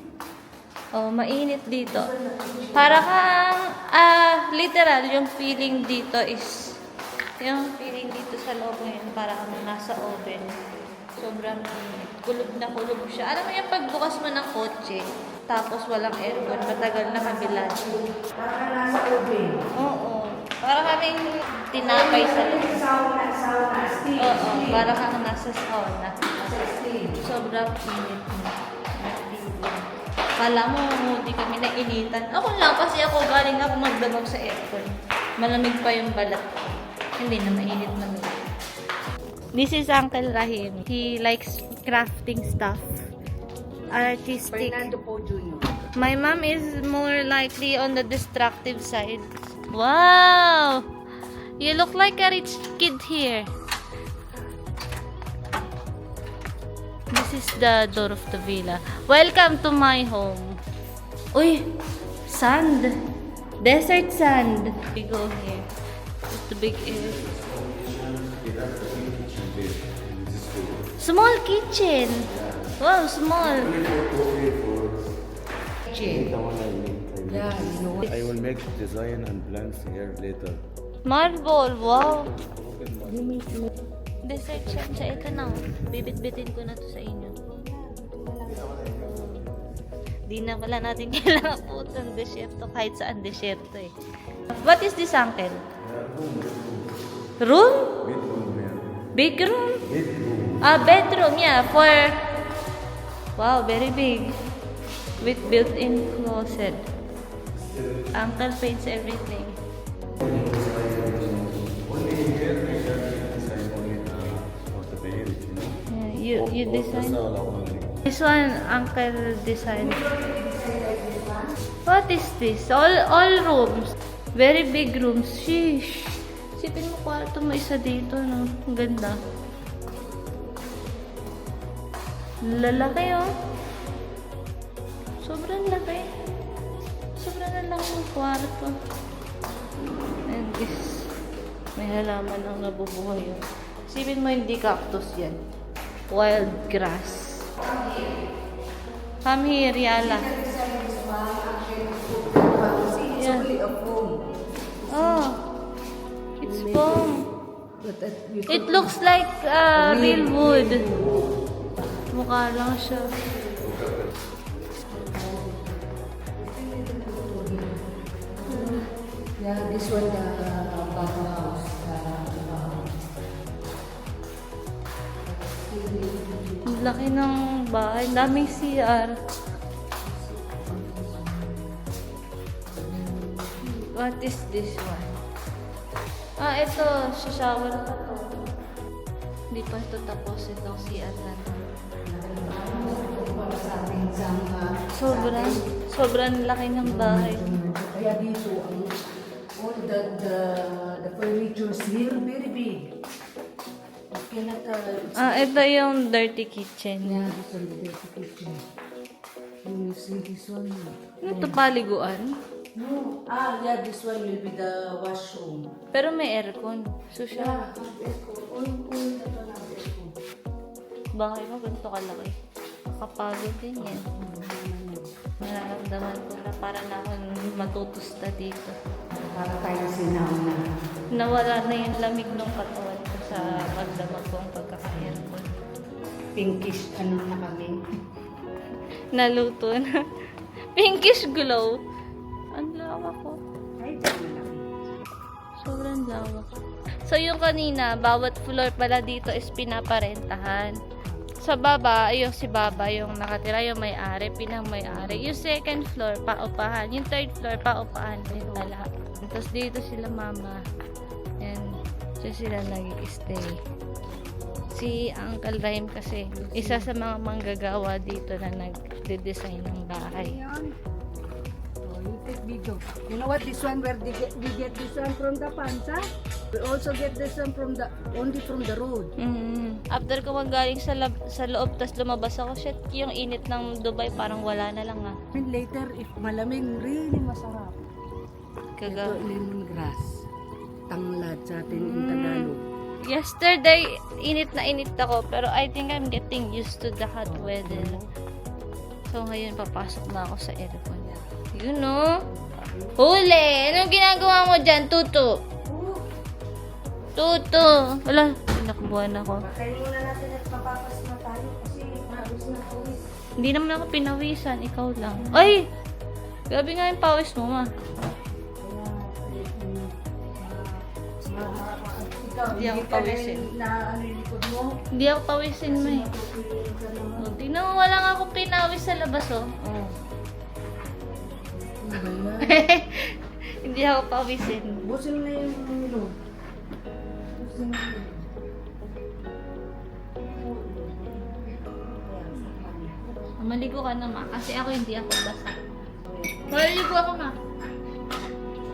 Oh, mainit dito. Para kang, ah, literal, yung feeling dito is, yung feeling dito sa loob ngayon, para kang nasa oven. Sobrang init. Kulog na kulog siya. Alam mo yung pagbukas mo ng kotse, tapos walang aircon, matagal na kabila. Para nasa oven. Oo. Para kaming tinapay sa loob. Sauna, sauna, steam. Oo, para kang nasa sauna. steam. Sobrang init na. Kala mo, hindi kami nainitan. Ako lang, kasi ako galing ako magdamag sa aircon. Malamig pa yung balat ko. Hindi na mainit na. This is Uncle Rahim. He likes crafting stuff. Artistic. Fernando Po Jr. My mom is more likely on the destructive side. Wow! You look like a rich kid here. This is the door of the villa. Welcome to my home. Uy! Sand! Desert sand! We go here. It's the big area. Small kitchen! Wow, small! Yeah, you know. I will make design and plans here later. Marble, wow. Desert siya. Siya, ito na. oh. Bibit-bitin ko na to sa inyo. Di na pala natin kailangan po ng desierto kahit saan desierto eh. What is this, uncle? Room? Big room? Ah, bedroom, yeah. For... Wow, very big. with built-in closet. Uncle paints everything. Yeah, you, you design? This one, Uncle design. What is this? All all rooms. Very big rooms. Sheesh. Sipin mo kwarto mo isa dito, no? Ang ganda. Lalaki, oh. Sobrang laki. Sobrang lalaki ng kwarto. And this, may halaman ang nabubuhay yun. Sipin mo hindi cactus yan. Wild grass. Come here, Yala. Yeah. Oh, it's foam. You It looks like uh, real wood. Mukha lang siya. Yeah, this one, the uh, Baba House. Uh, Ang laki ng bahay. Daming CR. What is this one? Ah, ito. Shower pa to. Hindi pa ito tapos itong CR na to. Para sa ating isang uh, Sobrang, sobrang laki ng bahay. Kaya dito, ang all the, the, the furniture is here, very big. Cannot, uh, Ah, ito yung dirty kitchen. yeah, this the dirty kitchen. You see this one? Ano ito paliguan? No. Ah, yeah, this one will be the washroom. Pero may aircon. So siya, Yeah, aircon. All, all ito na aircon. bahay mo ganito kalaki. Kapagod din yan. Nararamdaman ko na para na akong matutusta dito. Para tayo sinauna. Nawala na yung lamig ng katawan ko sa pagdamag ko ang pagkaka-aircon. Pinkish, ano na kami. Naluto na. Pinkish glow. Ang lawak ko. Ay. Sobrang lawak. So yung kanina, bawat floor pala dito is pinaparentahan. Sa baba, yung si Baba, yung nakatira, yung may-ari, pinang may-ari. Yung second floor, paupahan. Yung third floor, paupahan din pala. Tapos dito sila mama. And dyan sila nag-stay. Si Uncle Rahim kasi, isa sa mga manggagawa dito na nag-design ng bahay. You take video. You know what? This one where they get, we get this one from the pansa. We also get this one from the only from the road. Mm. After ko magaling sa, lab, sa loob, tas lumabas ako, shit, yung init ng Dubai, parang wala na lang ah. And later, if malamig, really masarap. Kaga. Ito, lemongrass. Tanglad sa atin in Mm. Tagalog. Yesterday, init na init ako, pero I think I'm getting used to the hot weather. So ngayon, papasok na ako sa aircon. Yun no? Huli! Anong ginagawa mo dyan, Tuto? Tuto! Wala, pinakbuhan ako. Patayin muna natin at mapapas na tayo kasi maabos na pawis. Hindi naman ako pinawisan, ikaw lang. Ay! Grabe nga yung pawis mo, ma. Hindi ako pawisin. Na ano? Hindi ako pawisin, ma. tingnan mo, wala nga akong pinawis sa labas, oh. Oh. Ano? Hindi ako pawisin. Busin na yung ano. Busin na. Maligo ka na, ma. Kasi ako hindi ako basa. Maligo ako, ma.